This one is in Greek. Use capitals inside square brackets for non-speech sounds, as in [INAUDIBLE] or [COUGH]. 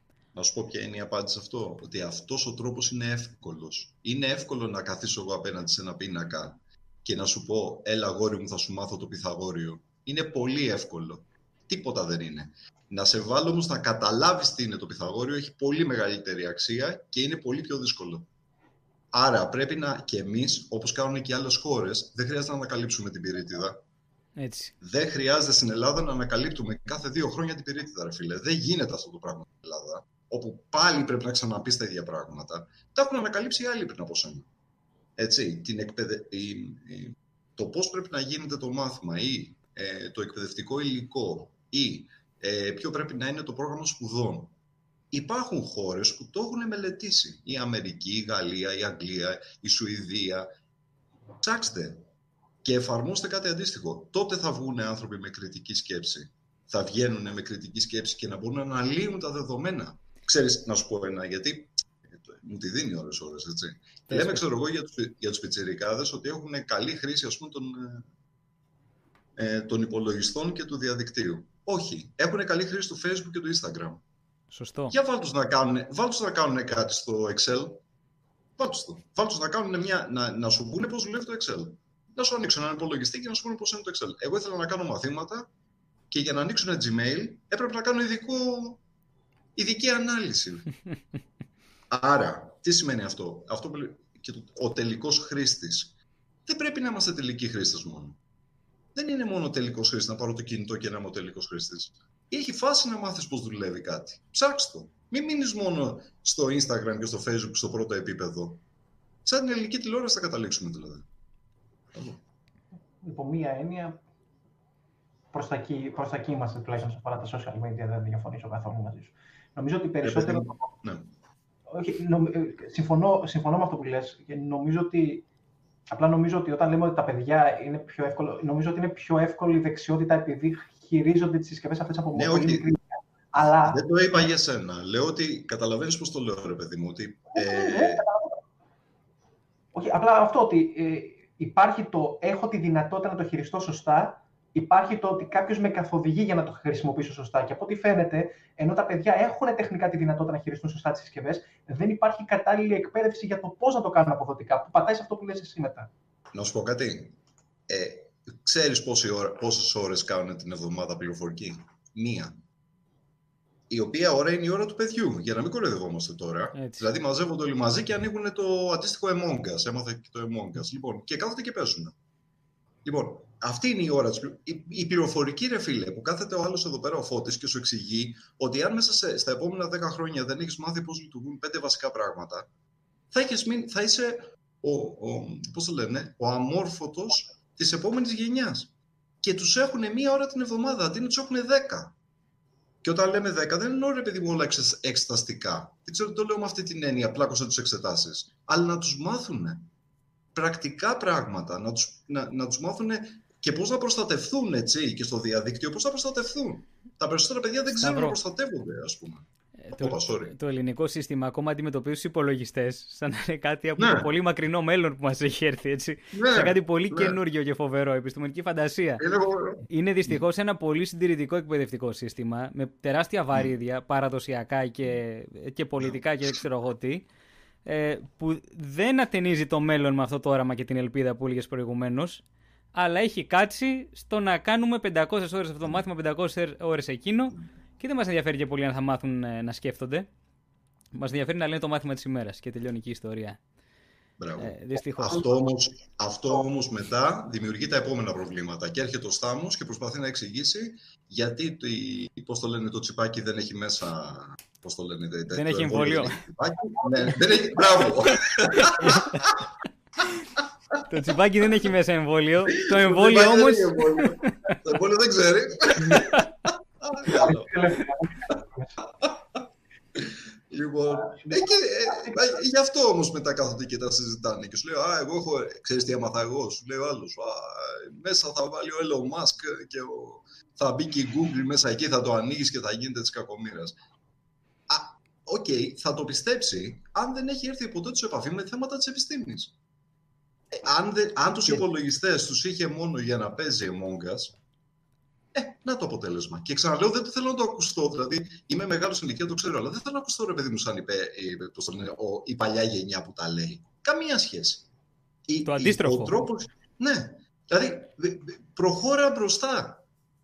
Να σου πω ποια είναι η απάντηση σε αυτό. Ότι αυτός ο τρόπος είναι εύκολος. Είναι εύκολο να καθίσω εγώ απέναντι σε ένα πίνακα και να σου πω, έλα γόρι μου θα σου μάθω το Πυθαγόριο. Είναι πολύ εύκολο. Τίποτα δεν είναι. Να σε βάλω όμως να καταλάβεις τι είναι το Πυθαγόριο έχει πολύ μεγαλύτερη αξία και είναι πολύ πιο δύσκολο. Άρα πρέπει να και εμείς, όπως κάνουν και άλλες χώρες, δεν χρειάζεται να ανακαλύψουμε την πυρίτιδα. Έτσι. Δεν χρειάζεται στην Ελλάδα να ανακαλύπτουμε κάθε δύο χρόνια την πυρίτιδα, ρε φίλε. Δεν γίνεται αυτό το πράγμα στην Ελλάδα όπου πάλι πρέπει να ξαναπείς τα ίδια πράγματα, τα έχουν ανακαλύψει οι άλλοι πριν από σένα. Έτσι, την εκπαιδε... το πώς πρέπει να γίνεται το μάθημα ή ε, το εκπαιδευτικό υλικό ή ε, ποιο πρέπει να είναι το πρόγραμμα σπουδών. Υπάρχουν χώρες που το έχουν μελετήσει. Η Αμερική, η Γαλλία, η Αγγλία, η Σουηδία. Ψάξτε και εφαρμόστε κάτι αντίστοιχο. Τότε θα βγουν άνθρωποι με κριτική σκέψη. Θα βγαίνουν με κριτική σκέψη και να μπορούν να αναλύουν τα δεδομένα. Ξέρεις, να σου πω ένα, γιατί μου τη δίνει ώρες ώρες, έτσι. Λέμε, ξέρω εγώ, για τους, για τους πιτσιρικάδες ότι έχουν καλή χρήση, ας πούμε, των, ε, των υπολογιστών και του διαδικτύου. Όχι. Έχουν καλή χρήση του Facebook και του Instagram. Σωστό. Για βάλ τους να κάνουν, βάλ τους να κάνουν κάτι στο Excel. Βάλ τους, βάλ τους να, κάνουν μια, να, να σου πούνε πώς δουλεύει το Excel. Να σου ανοίξουν έναν υπολογιστή και να σου πούνε πώς είναι το Excel. Εγώ ήθελα να κάνω μαθήματα και για να ανοίξουν ένα Gmail έπρεπε να κάνω ειδικό ειδική ανάλυση. Άρα, τι σημαίνει αυτό; αυτό και το, ο τελικός χρήστης. Δεν πρέπει να είμαστε τελικοί χρήστες μόνο. Δεν είναι μόνο τελικός χρήστης να πάρω το κινητό και να είμαι ο τελικός χρήστης. Έχει φάση να μάθεις πώς δουλεύει κάτι. Ψάξτε το. Μην μείνεις μόνο στο Instagram και στο Facebook στο πρώτο επίπεδο. Σαν την ελληνική τηλεόραση θα καταλήξουμε δηλαδή. Υπό μία έννοια, προς τα, εκεί, προς τα εκεί είμαστε τουλάχιστον σε αφορά τα social media, δεν διαφωνήσω καθόλου μαζί σου. Νομίζω ότι περισσότερο... Ναι. Όχι, νο... Ε, συμφωνώ, συμφωνώ με αυτό που λες. Και νομίζω ότι... Απλά νομίζω ότι όταν λέμε ότι τα παιδιά είναι πιο εύκολο, νομίζω ότι είναι πιο εύκολη η δεξιότητα επειδή χειρίζονται τις συσκευές αυτές από ναι, όχι. Αλλά... Δεν το είπα για σένα. Λέω ότι καταλαβαίνεις πώς το λέω, ρε παιδί μου. Ότι, ε... ναι, όχι, απλά αυτό ότι ε, Υπάρχει το έχω τη δυνατότητα να το χειριστώ σωστά, υπάρχει το ότι κάποιος με καθοδηγεί για να το χρησιμοποιήσω σωστά. Και από ό,τι φαίνεται, ενώ τα παιδιά έχουν τεχνικά τη δυνατότητα να χειριστούν σωστά τις συσκευές, δεν υπάρχει κατάλληλη εκπαίδευση για το πώς να το κάνουν αποδοτικά. Που πατάει σε αυτό που λες εσύ μετά. Να σου πω κάτι. Ε, ξέρεις πόσες ώρες κάνουν την εβδομάδα πληροφορική; Μία η οποία ώρα είναι η ώρα του παιδιού, για να μην κοροϊδευόμαστε τώρα. Έτσι. Δηλαδή μαζεύονται όλοι μαζί και ανοίγουν το αντίστοιχο Among Us. Έμαθα και το Among Us. Λοιπόν, και κάθονται και παίζουν. Λοιπόν, αυτή είναι η ώρα της... Η, η πληροφορική, ρε φίλε, που κάθεται ο άλλος εδώ πέρα ο Φώτης και σου εξηγεί ότι αν μέσα σε, στα επόμενα 10 χρόνια δεν έχεις μάθει πώς λειτουργούν πέντε βασικά πράγματα, θα, έχεις μείνει, θα είσαι ο, ο, πώς το λένε, ο αμόρφωτος της επόμενης γενιάς. Και τους έχουν μία ώρα την εβδομάδα, αντί να τους έχουν 10. Και όταν λέμε 10, δεν εννοώ επειδή μου όλα εξεταστικά. Δεν ξέρω τι το λέω με αυτή την έννοια, πλάκωσα τους εξετάσεις. Αλλά να τους μάθουν πρακτικά πράγματα, να του να, να τους μάθουν και πώς να προστατευθούν έτσι και στο διαδίκτυο, πώς να προστατευθούν; Τα περισσότερα παιδιά δεν ξέρουν να προστατεύονται, ας πούμε. Το, το, ελληνικό σύστημα ακόμα αντιμετωπίζει τους υπολογιστές σαν να είναι κάτι από ναι. το πολύ μακρινό μέλλον που μας έχει έρθει. Έτσι. Ναι. Σαν κάτι πολύ ναι. καινούργιο και φοβερό. Επιστημονική φαντασία. Είναι, είναι δυστυχώς ένα πολύ συντηρητικό εκπαιδευτικό σύστημα με τεράστια βαρύδια παραδοσιακά και, και πολιτικά και δεν ξέρω εγώ τι. Ε, που δεν ατενίζει το μέλλον με αυτό το όραμα και την ελπίδα που έλεγες προηγουμένως, αλλά έχει κάτσει στο να κάνουμε 500 ώρες αυτό το μάθημα, 500 ώρες εκείνο και δεν μας ενδιαφέρει και πολύ αν θα μάθουν ε, να σκέφτονται. Μας ενδιαφέρει να λένε το μάθημα της ημέρας και τελειώνει και η ιστορία. Μπράβο. Ε, αυτό, όμως, αυτό όμως μετά δημιουργεί τα επόμενα προβλήματα και έρχεται ο Στάμος και προσπαθεί να εξηγήσει γιατί το, πώς το λένε, το τσιπάκι δεν έχει μέσα πώς το λένε, δεν, δεν έχει εμβόλιο. [LAUGHS] ναι, δεν έχει, μπράβο. [LAUGHS] το τσιπάκι δεν έχει μέσα εμβόλιο. Το εμβόλιο όμως... το εμβόλιο δεν ξέρει. Λοιπόν, ε, και, ε, ε, γι' αυτό όμως μετά κάθονται και τα συζητάνε. Και σου λέω, Α, εγώ έχω. Ξέρεις τι έμαθα εγώ, σου λέει ο άλλος. Μέσα θα βάλει ο Elon Musk και ο, θα μπει και η Google μέσα εκεί, θα το ανοίγεις και θα γίνεται της κακομοίρας. Οκ, okay, θα το πιστέψει αν δεν έχει έρθει ποτέ σε επαφή με θέματα της επιστήμης. Ε, αν, αν τους υπολογιστές τους είχε μόνο για να παίζει Among Us, ε, να το αποτέλεσμα. Και ξαναλέω, δεν θέλω να το ακουστώ. Δηλαδή, είμαι μεγάλος στην ηλικία, το ξέρω, αλλά δεν θέλω να ακουστώ, ρε παιδί μου, σαν είπε, ο, η παλιά γενιά που τα λέει. Καμία σχέση. Το αντίστροφο. Ο τρόπος, ναι. Δηλαδή, προχώρα μπροστά.